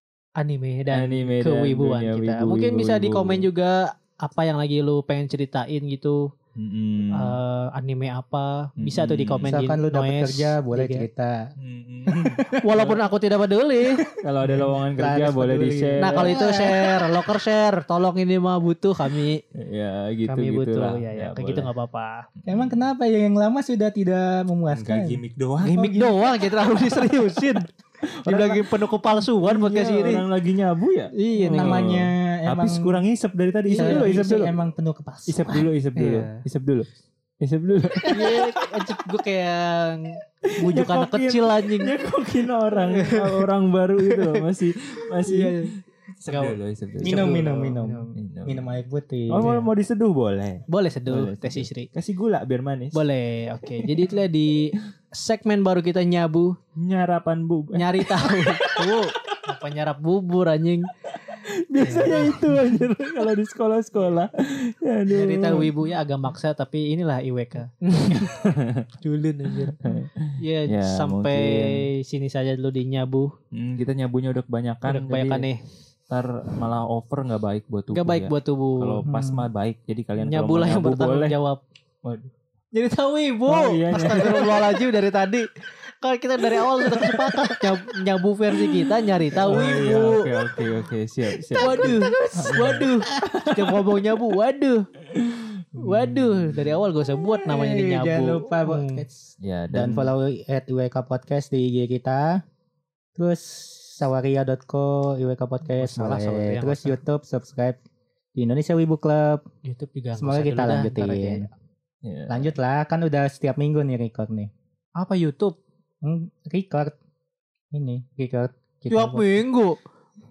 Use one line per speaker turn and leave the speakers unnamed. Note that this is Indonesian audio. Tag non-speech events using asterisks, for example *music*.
anime dan
anime dan
kewibuan
Iya, dunia
kita.
wibu,
Mungkin
wibu,
bisa di
wibu.
komen juga apa yang lagi lu pengen ceritain gitu,
Mm-mm.
eh, anime apa,
Hmm.
bisa tuh di
Mm-mm.
komen di
Misalkan lu dapat
noise iya
kerja boleh
juga.
cerita.
*laughs* Mm-mm.
Walaupun aku tidak peduli.
kalau ada lowongan
Lah,
kerja
harus
boleh di
peduli.
share.
Nah, kalau itu share, loker share, tolong ini mah butuh kami,
ya gitu
kami
gitu
butuh
lah.
ya ya. Kayak gitu nggak apa-apa.
Emang kenapa ya yang lama sudah tidak
Enggak
memuaskan?
gitu.
gimmick doang.
Gimik doang jadi terlalu
*laughs*
diseriusin. Dibilangin penuh kepalsuan podcast
Iya,
ini.
Orang lagi nyabu ya.
Iya,
Oh.
nih.
Namanya emang
Habis kurang isep dari tadi. Isep
Iya,
dulu, isep
sih,
dulu.
Emang penuh kepas.
Isep dulu, isep dulu.
Iya.
Isep dulu. Isep *laughs* dulu.
Iya, anjing, gue
*laughs*
kayak bujuk
Nyekokin.
anak kecil anjing.
Nyekokin Iya, orang orang baru gitu loh, masih masih isep
Nggak-
dulu, isep dulu.
Minum,
Isep
minum,
dulu.
minum. Minum air putih.
Oh, mau, mau diseduh boleh.
Boleh seduh
Boleh
teh
seduh.
Sri.
Kasih gula biar manis.
Boleh. Oke, jadi itulah di segmen baru kita nyabu
Nyarapan bu. Eh,
nyari tahu. Wow, apa nyarap bubur anjing?
Biasanya
Iya.
itu anjir kalau di sekolah-sekolah.
*laughs*
Aduh.
Nyari tahu ibu ya agak maksa tapi inilah IWK. Dulu anjir. Ya,
Ya,
sampai sini saja dulu di nyabu.
Hmm, kita nyabunya udah kebanyakan.
Udah kebanyakan nih.
jadi Ntar malah over nggak baik buat tubuh.
Gak baik
ya.
buat
Kalau
tubuh.
pas
Hmm.
mah baik. Jadi kalian kalau
Nyabu
mau
lah yang
nyabu
bertanggung
boleh.
jawab.
Waduh.
Jadi tahu ibu.
Oh, iya, iya.
Astagfirullahaladzim dari tadi. Kalau kita dari awal sudah sepakat nyab- nyabu versi kita nyari tahu
Oh, iya,
ibu.
Oke oke oke siap siap.
Waduh, waduh. Setiap ngomong nyabu, waduh. Waduh, dari awal gak usah buat namanya di
Eh,
nyabu.
Jangan lupa
Hmm.
podcast.
Ya dan,
Dan follow at IWK Podcast di IG kita. Terus sawaria.co IWK Podcast.
Masalah,
boleh.
Oh, Sawaria, nggak
Terus
usah.
YouTube subscribe di Indonesia Wibu Club.
YouTube juga nggak
Semoga
usah
kita
dulu dah,
lanjutin.
ntar aja.
Ya.
Lanjutlah kan udah setiap minggu nih record nih.
Apa YouTube?
Hmm, record ini record. Kita
Tiap
buat-
minggu.